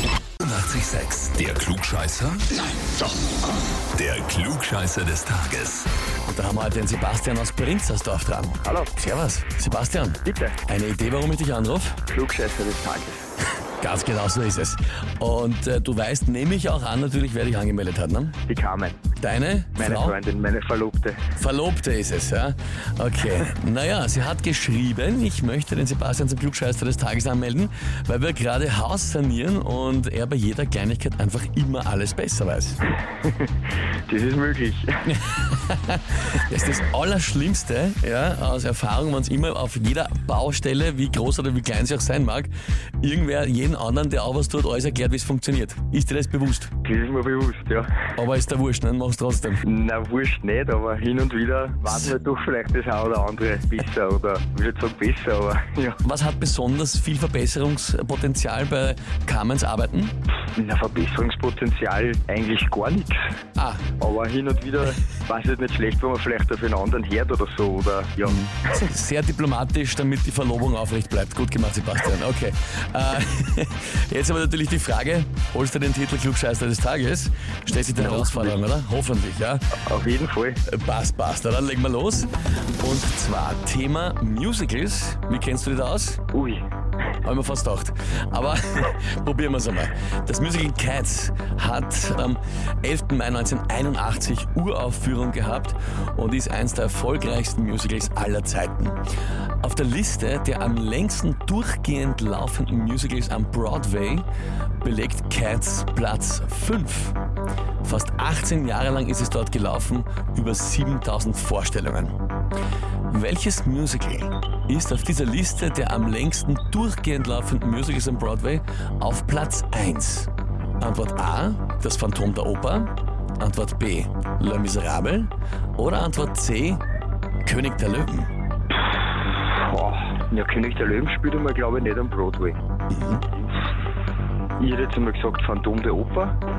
886, der Klugscheißer? Nein, doch. Der Klugscheißer des Tages. Und da haben wir halt den Sebastian aus Prinzersdorf dran. Hallo. Servus. Sebastian, Bitte. eine Idee, warum ich dich anrufe? Klugscheißer des Tages. Ganz genau so ist es. Und äh, du weißt, nehme ich auch an, natürlich, wer dich angemeldet hat, ne? Die Carmen, Deine meine Frau? Freundin, meine Verlobte. Verlobte ist es, ja? Okay. naja, sie hat geschrieben, ich möchte den Sebastian zum Klugscheißer des Tages anmelden, weil wir gerade Haus sanieren und er bei jeder Kleinigkeit einfach immer alles besser weiß. Das ist möglich. Das ist das Allerschlimmste ja, aus Erfahrung, wenn es immer auf jeder Baustelle, wie groß oder wie klein sie auch sein mag, irgendwer jeden anderen, der auch was tut, alles erklärt, wie es funktioniert. Ist dir das bewusst? Das ist mir bewusst, ja. Aber ist der Wurscht, ne? mach's trotzdem. Na, wurscht nicht, aber hin und wieder warten wir doch vielleicht das eine oder andere besser oder, ich würde sagen, besser, aber ja. Was hat besonders viel Verbesserungspotenzial bei Carmens Arbeiten? Na, Verbesserungspotenzial eigentlich gar nichts. Ah, Aber hin und wieder weiß es nicht schlecht, wenn man vielleicht auf einen anderen hört oder so, oder, ja. sehr diplomatisch, damit die Verlobung aufrecht bleibt. Gut gemacht, Sebastian. Okay. Äh, jetzt aber natürlich die Frage, holst du den Titel Klugscheißer des Tages? Stellst dich der Herausforderung, oder? Hoffentlich, ja. Auf jeden Fall. Äh, Passt, passt. Na, Dann legen wir los. Und zwar Thema Musicals. Wie kennst du dich da aus? Ui. Haben wir fast gedacht. Aber probieren wir es einmal. Das Musical Cats hat am 11. Mai 1981 Uraufführung gehabt und ist eins der erfolgreichsten Musicals aller Zeiten. Auf der Liste der am längsten durchgehend laufenden Musicals am Broadway belegt Cats Platz 5. Fast 18 Jahre lang ist es dort gelaufen, über 7000 Vorstellungen. Welches Musical ist auf dieser Liste der am längsten durchgehend laufenden Musicals am Broadway auf Platz 1? Antwort A, das Phantom der Oper. Antwort B, Le Miserable. Oder Antwort C, König der Löwen. Boah. Ja, König der Löwen spielt man, glaube ich, nicht am Broadway. Ich hätte jetzt einmal gesagt, Phantom der Oper.